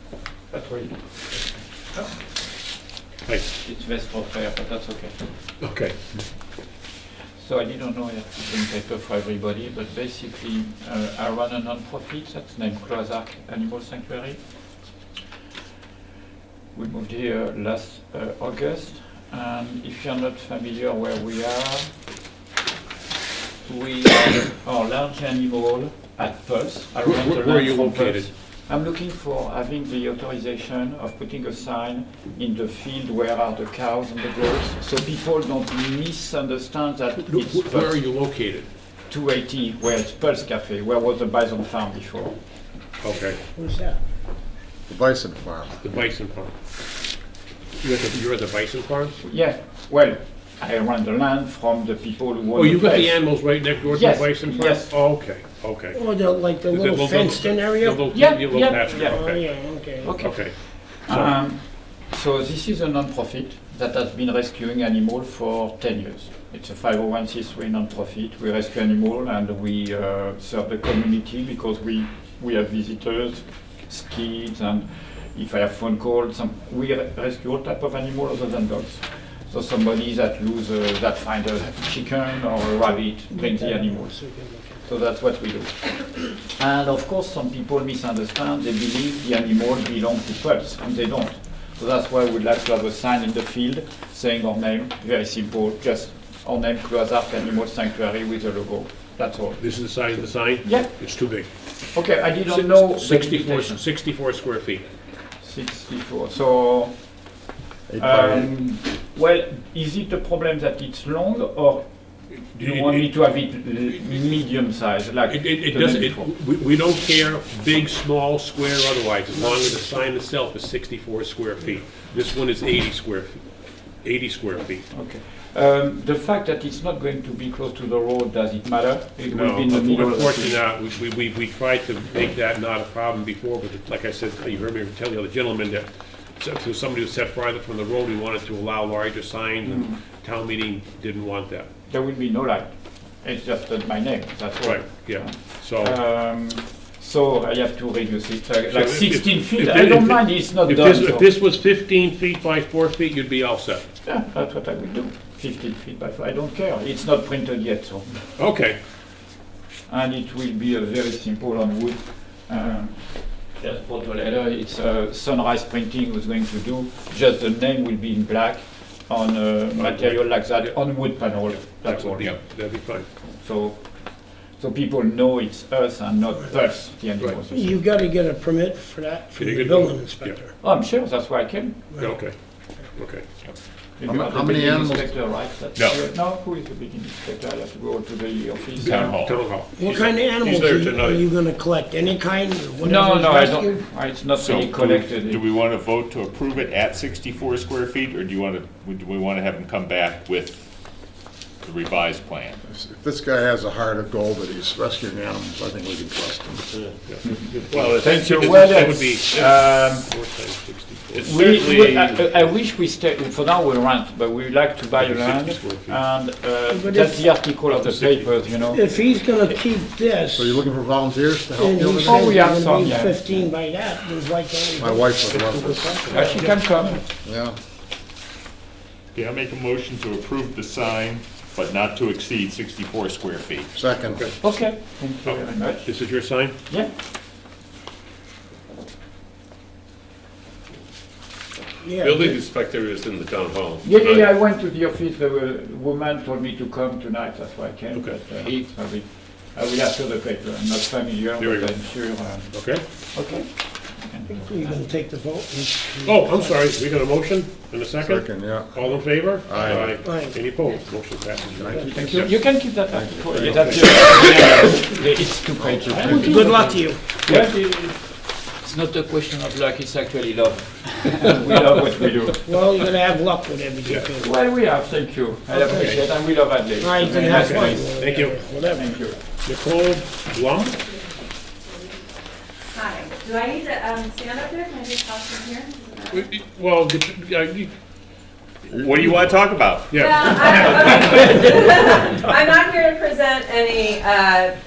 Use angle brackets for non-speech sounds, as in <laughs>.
That's where you, Hi, it's Westport Fair, but that's okay. okay. So I didn't know I have to bring paper for everybody, but basically, uh, I run a non-profit that's named Cloazac Animal Sanctuary. We moved here last uh, August, and if you're not familiar where we are, we have our large animal at Pulse. I Where- run the where- where are land you for Pulse. located? I'm looking for having the authorization of putting a sign in the field where are the cows and the goats, so people don't misunderstand that Wh- it's wh- Where are Pulse you located? 280, where it's Pulse Cafe, where was the bison farm before. Okay, Who's that? The Bison Farm. the bison farm. You're at the, you're at the bison farm? Yeah, well, I run the land from the people who Oh, own the you got the place. animals right next door to the Yes, bison farm? yes. Oh, Okay, okay. Or the, like, the Is it little little- fenced-in area? Your little- Yeah, your little yeah, pasture, yeah. Oh, Okay, yeah, okay. Okay, okay. um, so this is a non-profit that has been rescuing animal for 10 years. It's a 501c3 non-profit. We rescue animal and we uh, serve the community because we, we have visitors, kids, and if I have phone calls, some, we re- rescue all type of animal other than dogs. So somebody that lose, uh, that find a chicken or a rabbit, bring the animals. So that's what we do. And of course, some people misunderstand, they believe the animals belong to Pulse, and they don't. So that's why we'd like to have a sign in the field saying our name, very simple, just our name, Cloisarc Animal Sanctuary with a logo. That's all. This is the size of the sign? Yeah. It's too big. Okay, I didn't know. the Sixty-four, limitation. sixty-four square feet. 64. So, Eight by eight. um, well, is it a problem that it's long or do It- you want me it- to have it l- medium size like It, it, it the doesn't, name it, before? we, we don't care, big, small, square, otherwise, as long as the sign itself is sixty-four square feet. This one is eighty square, feet. eighty square feet. Okay. Um, The fact that it's not going to be close to the road, does it matter? It will No, be in the middle of the unfortunately street. not, we, we, we tried to make that not a problem before, but like I said, you heard me tell the other gentleman that so- to somebody who set farther from the road, we wanted to allow larger signs, Hmm. and town meeting didn't want that. There will be no light. It's just that my name, that's all. Right, yeah, so. Um, So I have to reduce it, like- so uh, like if- if- 16 feet. if I thi- if don't thi- mind, it's not if done. this- If so- this was fifteen feet by four feet, you'd be all set. Yeah, that's what I will do. 15 feet by 5, I don't care. It's not printed yet, so. Okay, and it will be a very simple on wood. um, Just for the letter, it's uh, Sunrise Printing who's going to do, just the name will be in black on uh, material like that, on wood panel, that's all. yeah, that'd be fine. So, so people know it's us and not us, the animals. You gotta get a permit for that from Yeah, you the could- building yeah. inspector. Oh, I'm sure, that's why I came. Okay, okay. You How are ma- the how many building animals- Inspector, right? That's No. sure. No, who is the building inspector? I have to go to the office. Town hall. Town hall. What kind of animals there are you- tonight. are you gonna collect? Any kind, whatever No, no, I don't, rescued? I- it's not So really do we- collected. Do we want to vote to approve it at 64 square feet, or do you want to, do we want to have them come back with the revised plan? If this guy has a heart of gold that he's rescuing animals, I think we can trust him. Well, Thank you, well, That would be um, four times sixty-four. It's We, uh, we, certainly, I, I- I wish we stay, for now we rent, but we like to buy Maybe 60 land, square feet. and uh, But that's if- the article of the papers, you know. If he's gonna keep this, So you're looking for volunteers to help and you he with Oh, says that? we he's have gonna some, be yeah. fifteen by that, there's like only. My wife would love this. Uh, She can come, Yeah. yeah, I'll make a motion to approve the sign, but not to exceed 64 square feet. Second, okay, thank you very much, This is your sign? yeah. Yeah. Building inspector is in the town hall. Yeah, yeah, yeah, I went to the office, the uh, woman told me to come tonight, that's why I came, but Okay. uh, I will, I will ask her the paper, I'm not familiar, There we but go. I'm sure, uh, Okay. okay. You gonna take the vote? Oh, I'm sorry, we got a motion and a second? second, yeah. All in favor? Aye. Aye. Any opposed? Motion passes. Thank you, you can keep that article, yeah, that's, your- yeah, it's two pages. Good luck to you. Yeah, It's not a question of luck, it's actually love. <laughs> We love what we do. Well, you're gonna have luck with everything. too. Well, we have, thank you. I appreciate, and we love Adelaide. All right, you can have Nice fun. place. Thank you. Whatever. Thank you. Nicole Blum? Hi, do I need to um, stand up there? Can I just talk from here? Well, did you- I- you- What do you want to talk about? yeah, Well, <laughs> I'm- okay. I'm not here to present any uh,